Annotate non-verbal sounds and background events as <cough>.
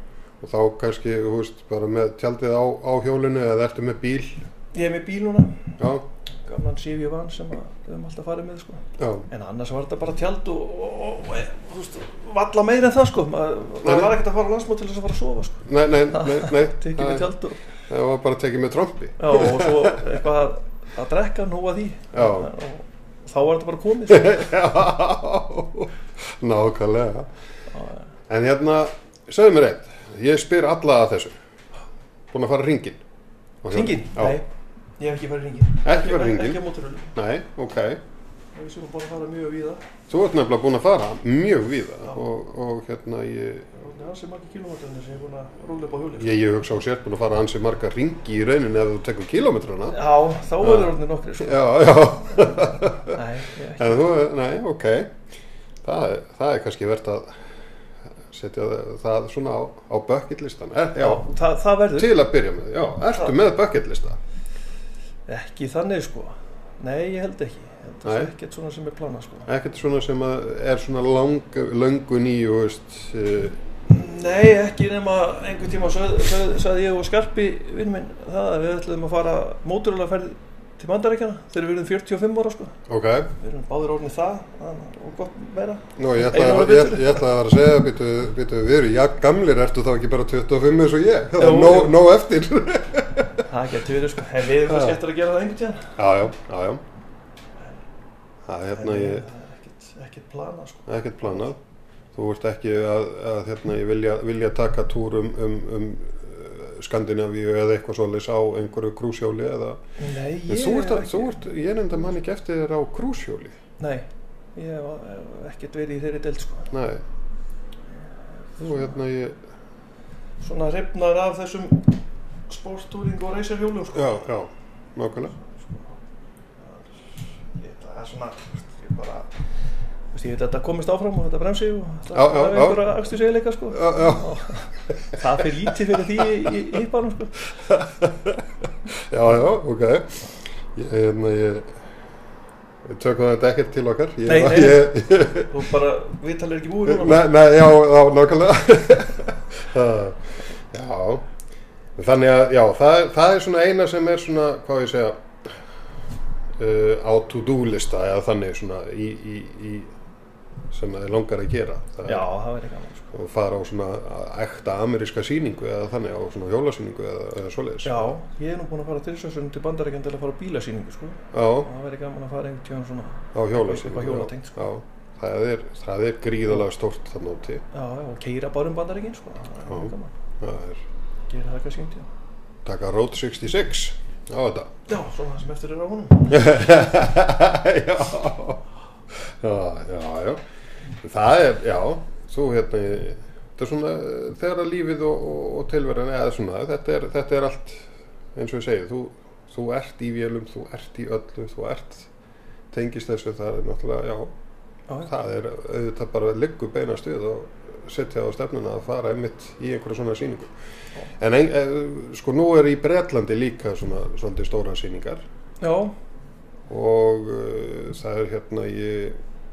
og þá kannski, þú veist, bara með tjaldið á, á hjólinu eða ertu með bíl. ég hef með bíl núna, Já, gamlan Sivi Van sem að við höfum alltaf farið með sko já, en annars var þetta bara tjald og, og, og, og þú veist, valla meira en það sko maður Nei. maður var ekkert að fara á landsmót til þess að fara að sofa sko nei, nei, nei, nei, <laughs> tekið með það, tjald og það var bara tekið með trompi. Já, og svo eitthvað að, að drekka, nóa því. Já. <laughs> Og þá var þetta bara komið. sko. Já, nákvæmlega. En hérna, segðu mér eitt, ég spyr alla að þessu. Búin að fara ringin. Hringinn? Já, Nei, ég hef ekki farið hringin. Ekki farið hringinn? Ekki á móturhullu. nei, ok. Við séum búin að fara mjög víða. Þú ert nefnilega búin að fara mjög víða Já. og, og hérna, ég, Það er alveg margir kilómetrarnir sem ég er búin að rúla upp á sko. hjóli. ég, ég hugsa á sér búin að fara ansi marga ringi í rauninni ef þú tekur kilometrana. Já, þá verður orðinir nokkri. Sko. Já, já. Nei, ég hef ekki. En þú, nei, ok, það, er- það er kannski verðt að setja það- það svona á, á bucketlistan. Er, já, það, það verður. til að byrja með, já, ertu með bucketlista? Ekki þannig, sko. Nei, ég held ekki. Þetta Nei. er ekkert svona sem er planað, sko. Ekkert svona sem að er svona lang, löngun í, þú veist, uh, Nei, ekki nema einhver tíma sagði söð, söð, ég og Skarpi vinn minn það að við ætlum að fara móturhjólaferð til Bandaríkjana þegar við erum 45 ára sko. ok, Við erum báðir orðin það þannig- og gott meira. nú ég Einu ætlaði ári að, ég, ég ætlaði að vera að segja, býtu, býtu við erum, já, gamlir ertu þá ekki bara 25 eins og ég, það Jú, er nóg- jú. nóg eftir. <laughs> Það getur verið sko. En við erum kannski eftir að gera það einhvern tíðan. Já, já, já, já, það er hérna ég... eh, Ekkert, ekkert plana sko. ekkert planað þú ert ekki að, að hérna, ég vilja, vilja taka túr um, um, um eh, Skandinavíu eða eitthvað svoleiðis á einhverju krúsjóli eða Nei, ég en þú ert, hef að, þú ert, ég nefndi mann ekki eftir þér á krúsjóli Nei, ég hef hef ekkert verið í þeirri deild sko. nei þú hérna ég Svona hrifnar af þessum sporttúring og reyserhjólum sko. já, já, nákvæmlega Ég- það er svona ég bara þú veist, ég veit að þetta komist áfram og þetta bremsi og Já, já, þetta er já. einhverja axtu segjuleika sko. já, já, það fyrir lítið fyrir því í- í hýpanum sko. já, já, ok ég hérna ég Við tökum þetta ekkert til okkar. Ég, Nei, nei. Ég, ég, þú bara, við talir ekki búið núna <laughs> nei, nei, já, já, nákvæmlega. Það- já, Þannig að, já, það, er- það er svona eina sem er svona, hvað á ég að segja, uh, á to-do lista eða þannig svona í, í, í sem að þið langar að gera. Það er- Já, það verður gaman sko. Og fara á svona ekta ameríska sýningu eða þannig, á svona hjólasýningu eða, eða svoleiðis. Já, ég er nú búin að fara til þessu til bandarækjan til að fara á bílasýningu sko. Já, Það verður gaman að fara einhvern tíðan svona á hjólasýningu. Eitthvað hjólatengt, sko. Já, það er, það er gríðalega stórt þannig úti. Já, já, og keira bara um bandarækjan sko. Það Já. verður gaman Það er Gera það kannski um tíðan taka Road 66 á þetta. Já, svona það sem eftir er á honum já. já, já, já. Það er, já, þú hérna, þetta er svona eh, þegar að lífið og, og, og tilverjan eða svona, þetta er, þetta er allt, eins og ég segi, þú, þú ert í vélum, þú ert í öllu, þú ert, tengist þessu, það er náttúrulega, já, Já, já. það er auðvitað bara liggur beina stuð og setja á stefnuna að fara einmitt í einhverja svona sýningu. En ein, eh, sko nú er í Bretlandi líka svona svolítið stóra sýningar já, og uh, það er hérna ég